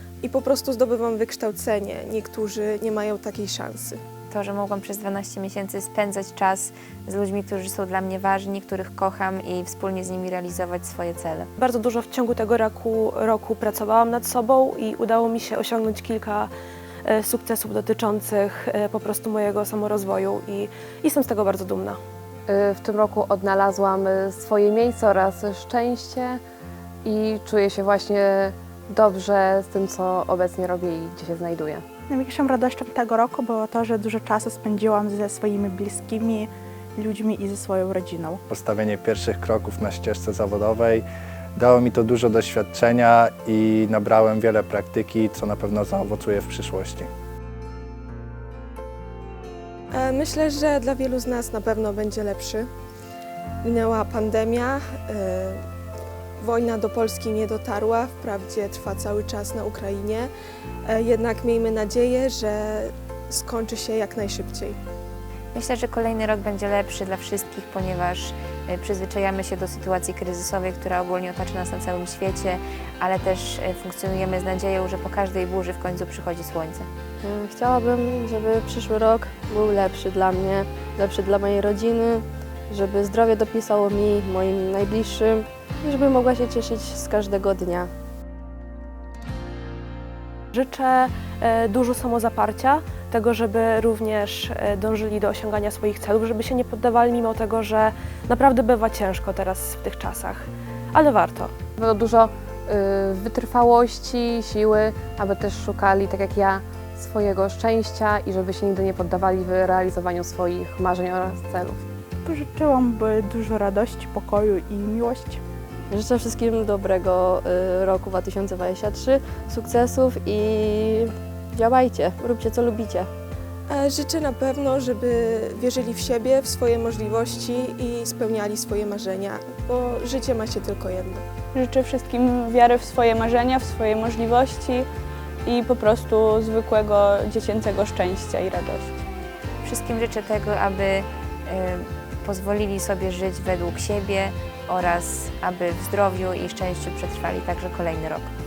i po prostu zdobywam wykształcenie. Niektórzy nie mają takiej szansy. To, że mogłam przez 12 miesięcy spędzać czas z ludźmi, którzy są dla mnie ważni, których kocham i wspólnie z nimi realizować swoje cele. Bardzo dużo w ciągu tego roku, roku pracowałam nad sobą i udało mi się osiągnąć kilka e, sukcesów dotyczących e, po prostu mojego samorozwoju i jestem z tego bardzo dumna. Y, W tym roku odnalazłam swoje miejsce oraz szczęście i czuję się właśnie dobrze z tym, co obecnie robię i gdzie się znajduję. Największą radością tego roku było to, że dużo czasu spędziłam ze swoimi bliskimi ludźmi i ze swoją rodziną. Postawienie pierwszych kroków na ścieżce zawodowej dało mi to dużo doświadczenia i nabrałem wiele praktyki, co na pewno zaowocuje w przyszłości. E, Myślę, że dla wielu z nas na pewno będzie lepszy. Minęła pandemia, e, wojna do Polski nie dotarła, wprawdzie trwa cały czas na Ukrainie, e, jednak miejmy nadzieję, że skończy się jak najszybciej. Myślę, że kolejny rok będzie lepszy dla wszystkich, ponieważ e, przyzwyczajamy się do sytuacji kryzysowej, która ogólnie otacza nas na całym świecie, ale też e, funkcjonujemy z nadzieją, że po każdej burzy w końcu przychodzi słońce. Y, Chciałabym, żeby przyszły rok był lepszy dla mnie, lepszy dla mojej rodziny, żeby zdrowie dopisało mi, moim najbliższym żeby mogła się cieszyć z każdego dnia. Życzę e, dużo samozaparcia, tego, żeby również e, dążyli do osiągania swoich celów, żeby się nie poddawali mimo tego, że naprawdę bywa ciężko teraz w tych czasach, ale warto. Było dużo y, wytrwałości, siły, aby też szukali, tak jak ja, swojego szczęścia i żeby się nigdy nie poddawali w realizowaniu swoich marzeń oraz celów. Życzyłam by dużo radości, pokoju i miłości. Życzę wszystkim dobrego y, roku 2023, sukcesów i działajcie, róbcie co lubicie. E, Życzę na pewno, żeby wierzyli w siebie, w swoje możliwości i spełniali swoje marzenia, bo życie ma się tylko jedno. Życzę wszystkim wiary w swoje marzenia, w swoje możliwości i po prostu zwykłego dziecięcego szczęścia i radości. Wszystkim życzę tego, aby pozwolili sobie żyć według siebie oraz aby w zdrowiu i szczęściu przetrwali także kolejny rok.